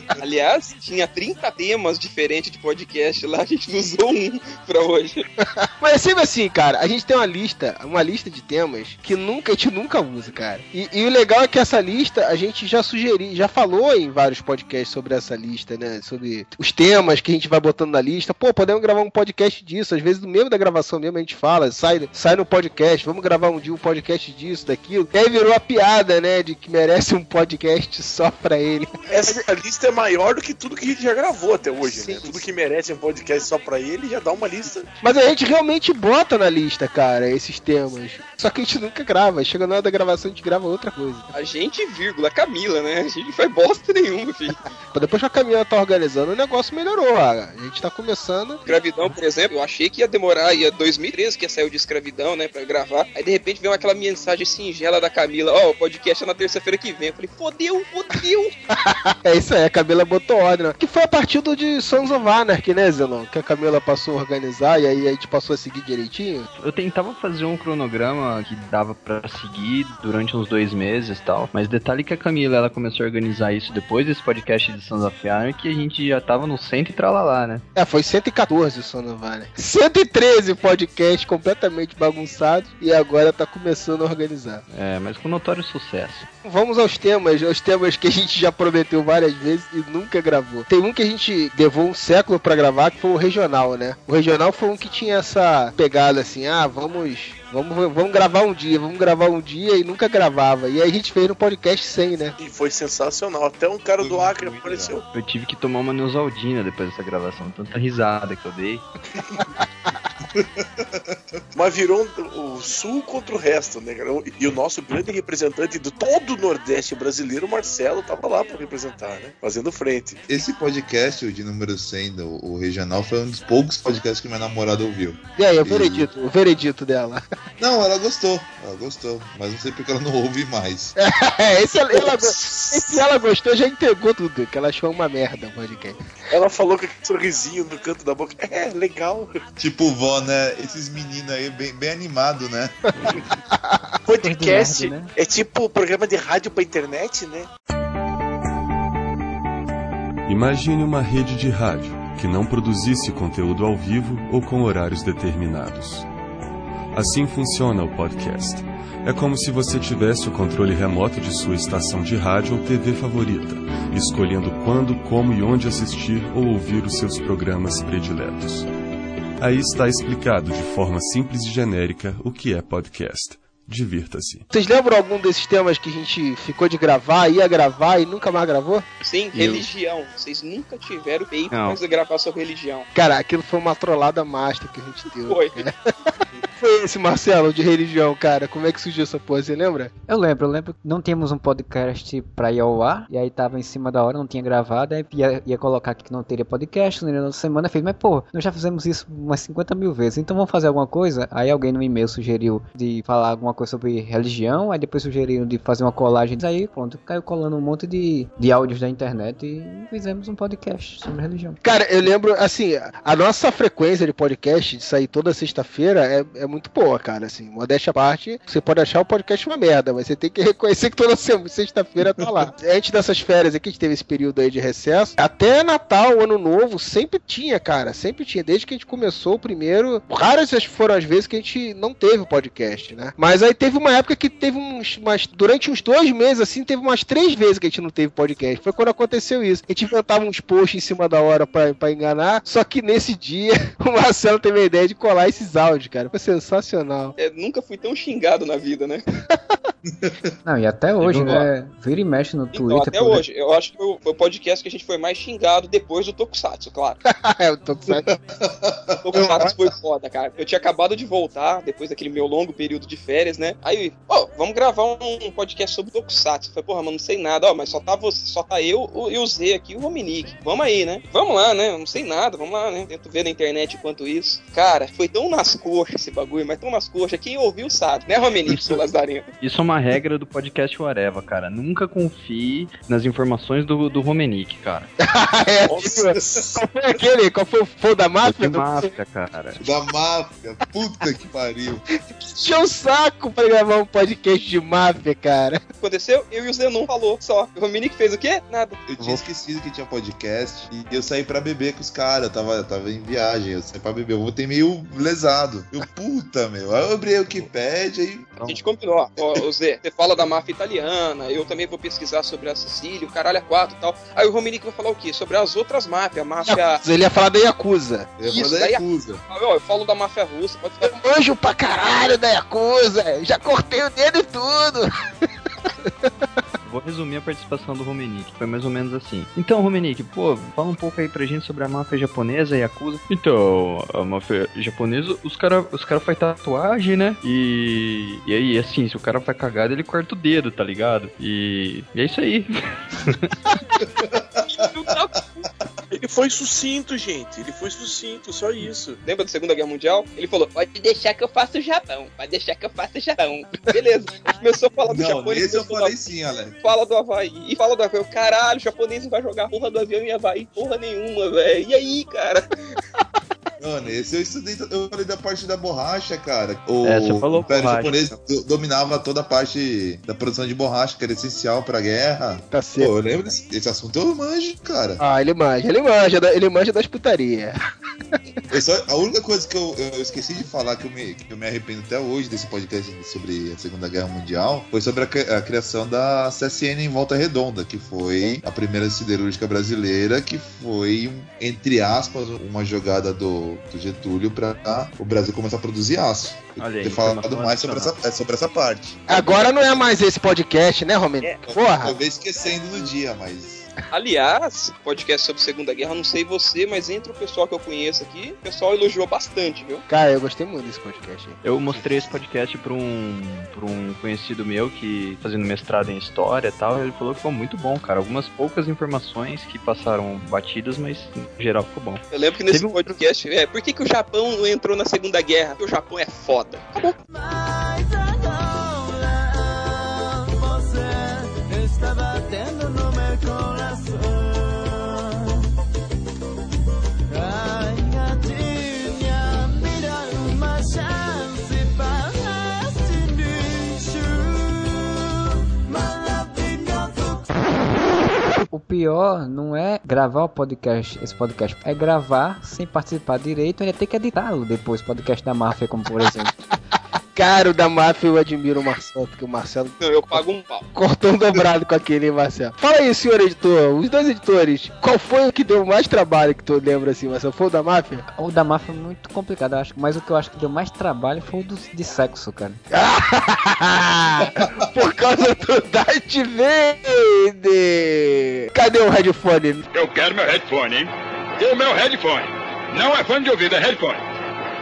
Aliás, tinha 30 temas diferentes de podcast lá, a gente não usou um pra hoje. Mas é sempre assim, cara. A gente tem uma lista, uma lista de temas que nunca, a gente nunca usa, cara. E, e o legal é que essa lista a gente já sugeriu, já falou em vários podcasts sobre essa lista, né? Sobre os temas que a gente vai botando na lista. Pô, podemos gravar um podcast disso. Às vezes, no meio da gravação mesmo, a gente fala, sai, sai no podcast, vamos gravar um dia um podcast disso, daquilo. E aí virou a piada, né? De que merece um podcast só pra ele. Essa lista é maior do que tudo que a gente já gravou até hoje, Sim, né? Tudo que merece um podcast só pra ele já dá uma lista. Mas a gente realmente bota na lista, cara, esses temas. Só que a gente nunca grava. Chega na hora da gravação, a gente grava outra coisa. A gente, vírgula, Camila, né? A gente não faz bosta nenhuma, filho. Depois que a Camila tá organizando, o negócio melhorou. A gente tá começando. Escravidão, por exemplo, eu achei que ia demorar, ia 2013 que ia sair o de escravidão, né, pra gravar. Aí de repente veio aquela mensagem singela da Camila: Ó, o podcast é na terça-feira que vem. Eu falei: fodeu, fodeu. É isso aí, a Camila botou ordem. né? Que foi a partir do de Sons of Anarchy, né, Zelon? Que a Camila passou a organizar e aí a gente passou a seguir direitinho. Eu tentava fazer um cronograma que dava pra seguir durante uns dois meses e tal, mas detalhe que a Camila ela começou a organizar isso depois desse podcast de Sons of Anarchy, que a gente já tava no centro e tralalá, né? É, foi 114 o Sons of Anarchy. 113 podcast completamente bagunçado e agora tá começando a organizar. É, mas com notório sucesso. Vamos aos temas, aos temas que a gente já prometeu várias vezes e nunca gravou. Tem um que a gente levou um século pra gravar, que foi o regional, né? O regional foi um que tinha essa pegada assim, ah, vamos, vamos, vamos gravar um dia, vamos gravar um dia e nunca gravava. E aí a gente fez no podcast 100, né? E foi sensacional. Até um cara do Acre apareceu. Eu tive que tomar uma Neusaldina depois dessa gravação, tanta risada que eu dei. Mas virou o sul contra o resto, né, cara? E o nosso grande representante do todo o Nordeste brasileiro, o Marcelo, tava lá pra representar, né? Fazendo frente. Esse podcast, o de número 100, do, o regional, foi um dos poucos podcasts que minha namorada ouviu. E aí, o E- veredito, o veredito dela. Não, ela gostou. Ela gostou. Mas não sei porque ela não ouve mais. É, esse, ela, ela, esse ela gostou já entregou tudo, que ela achou uma merda o podcast. Ela falou com aquele sorrisinho no canto da boca. É, legal. Tipo, vó, né? Esses meninos aí bem, bem animados, né? Podcast nerd, né? é tipo programa de rádio pra internet, né? Imagine uma rede de rádio que não produzisse conteúdo ao vivo ou com horários determinados. Assim funciona o podcast. É como se você tivesse o controle remoto de sua estação de rádio ou TV favorita, escolhendo quando, como e onde assistir ou ouvir os seus programas prediletos. Aí está explicado de forma simples e genérica o que é podcast. Divirta-se. Vocês lembram algum desses temas que a gente ficou de gravar, ia gravar e nunca mais gravou? Sim, religião. Vocês nunca tiveram peito Não. mais de gravar sobre religião. Cara, aquilo foi uma trollada master que a gente deu. Foi. Foi esse, Marcelo, de religião, cara. Como é que surgiu essa porra, você lembra? Eu lembro, eu lembro que não tínhamos um podcast pra ir ao ar, e aí tava em cima da hora, não tinha gravado, aí ia, ia colocar aqui que não teria podcast, na outra semana eu fiz, mas pô, nós já fizemos isso umas 50 mil vezes, então vamos fazer alguma coisa? Aí alguém no e-mail sugeriu de falar alguma coisa sobre religião, aí depois sugeriram de fazer uma colagem, aí pronto, caiu colando um monte de, de áudios da internet e fizemos um podcast sobre religião. Cara, eu lembro, assim, a nossa frequência de podcast, de sair toda sexta-feira, é, é muito boa, cara. Assim, modéstia à parte, você pode achar o podcast uma merda, mas você tem que reconhecer que toda se- sexta-feira tá lá. Antes dessas férias aqui, a gente teve esse período aí de recesso, até Natal, Ano Novo, sempre tinha, cara, sempre tinha. Desde que a gente começou o primeiro, raras as- foram as vezes que a gente não teve o podcast, né? Mas aí teve uma época que teve uns, mas durante uns dois meses, assim, teve umas três vezes que a gente não teve podcast. Foi quando aconteceu isso. A gente inventava uns posts em cima da hora pra, pra enganar, só que nesse dia o Marcelo teve a ideia de colar esses áudios, cara. Foi sensacional. É, nunca fui tão xingado na vida, né? Não, e até hoje, né, vira e mexe no Então, Twitter. até por- hoje. Eu acho que foi o- o podcast que a gente foi mais xingado depois do Tokusatsu, claro. é, com saco. O Tokusatsu foi foda, cara. Eu tinha acabado de voltar, depois daquele meu longo período de férias, né? Aí, ó, vamos gravar um podcast sobre Tokusatsu. Eu falei, porra, mano, não sei nada, ó, mas só tá, você, só tá eu o- e o Z aqui, o Rominique. Vamos aí, né? Vamos lá, né? Não sei nada, vamos lá, né? Tento ver na internet enquanto isso. Cara, foi tão nas coxas esse bagulho, mas tão nas coxas. Quem ouviu sabe, né, Rominique, seu Lazarino? Isso é uma regra do podcast Whatever, cara. Nunca confie nas informações do, do Romenick, cara. é, qual foi aquele? Qual foi o fogo da máfia? De máfia, cara. Da máfia. Puta que pariu. Tinha um saco pra gravar um podcast de máfia, cara. Aconteceu, eu e o Zenon falou só. O Rominique fez o quê? Nada. Eu tinha esquecido que tinha podcast e eu saí pra beber com os caras. Eu tava, eu tava em viagem, eu saí pra beber. Eu voltei meio lesado. Eu, puta, meu. Aí eu abri a Wikipédia e. A gente combinou, ó, ó, Zé, você fala da máfia italiana, eu também vou pesquisar sobre a Sicília, o caralho é quatro e tal. Aí o Rominique vai falar o quê? Sobre as outras máfias, a máfia. Ele ia falar da Yakuza. Eu ia Isso, falar da daí a- Yakuza. Ó, eu falo da máfia russa, pode ficar. Eu manjo pra caralho da Yakuza. Já cortei o dedo e tudo. Vou resumir a participação do Romenick. Foi mais ou menos assim. Então, Romenick, pô, fala um pouco aí pra gente sobre a máfia japonesa e Yakuza. Então, a máfia japonesa, os caras os cara fazem tatuagem, né? E, e aí, assim, se o cara faz cagada, ele corta o dedo, tá ligado? E, e é isso aí. Ele foi sucinto, gente. Ele foi sucinto, só isso. Lembra da Segunda Guerra Mundial? Ele falou: pode deixar que eu faça o Japão, pode deixar que eu faça o Japão. Beleza. Ele começou a falar do Não, Japão. ele nesse eu falei sim, Alex. Fala do Havaí. E fala do Havaí. Caralho, o japonês não vai jogar porra do avião em Havaí porra nenhuma, velho. E aí, cara? Mano, esse eu estudei. Eu falei da parte da borracha, cara. O É, você falou Império borracha. japonês do- dominava toda a parte da produção de borracha, que era essencial pra guerra. Tá Pô, certo. eu lembro desse, esse assunto, eu manjo, cara. Ah, ele manja, ele manja, ele manja das putaria. Eu só- a única coisa que eu, eu esqueci de falar, que eu, me, que eu me arrependo até hoje desse podcast sobre a Segunda Guerra Mundial, foi sobre a, a criação da CSN em Volta Redonda, que foi a primeira siderúrgica brasileira, que foi, um, entre aspas, uma jogada do, do Getúlio pra o Brasil começar a produzir aço. Olha aí, ter falado mais sobre essa, sobre essa parte. Agora não é mais esse podcast, né, Romero? É. Porra. Talvez esquecendo no dia, mas. Aliás, podcast sobre Segunda Guerra, não sei você, mas entre o pessoal que eu conheço aqui, o pessoal elogiou bastante, viu? Cara, eu gostei muito desse podcast aí. Eu mostrei esse podcast pra um, pra um conhecido meu que fazendo mestrado em história e tal. Ele falou que ficou muito bom, cara. Algumas poucas informações que passaram batidas, mas no geral ficou bom. Eu lembro que nesse Teve um- podcast, é, por que, que o Japão não entrou na Segunda Guerra? Porque o Japão é foda. Acabou. Você está batendo no O pior não é gravar o podcast, esse podcast, é gravar sem participar direito e ainda ter que editá-lo depois, podcast da máfia, como por exemplo. Cara, o da máfia eu admiro o Marcelo, porque o Marcelo Não, eu pago um pau. cortou um dobrado com aquele, hein, Marcelo? Fala aí, senhor editor, os dois editores, qual foi o que deu mais trabalho que tu lembra assim, Marcelo? Foi o da máfia? O da máfia é muito complicado, eu acho, mas o que eu acho que deu mais trabalho foi o do, de sexo, cara. Por causa do Darth Vader! Cadê o headphone? Eu quero meu headphone, hein? E o meu headphone? Não é fone de ouvido, é headphone.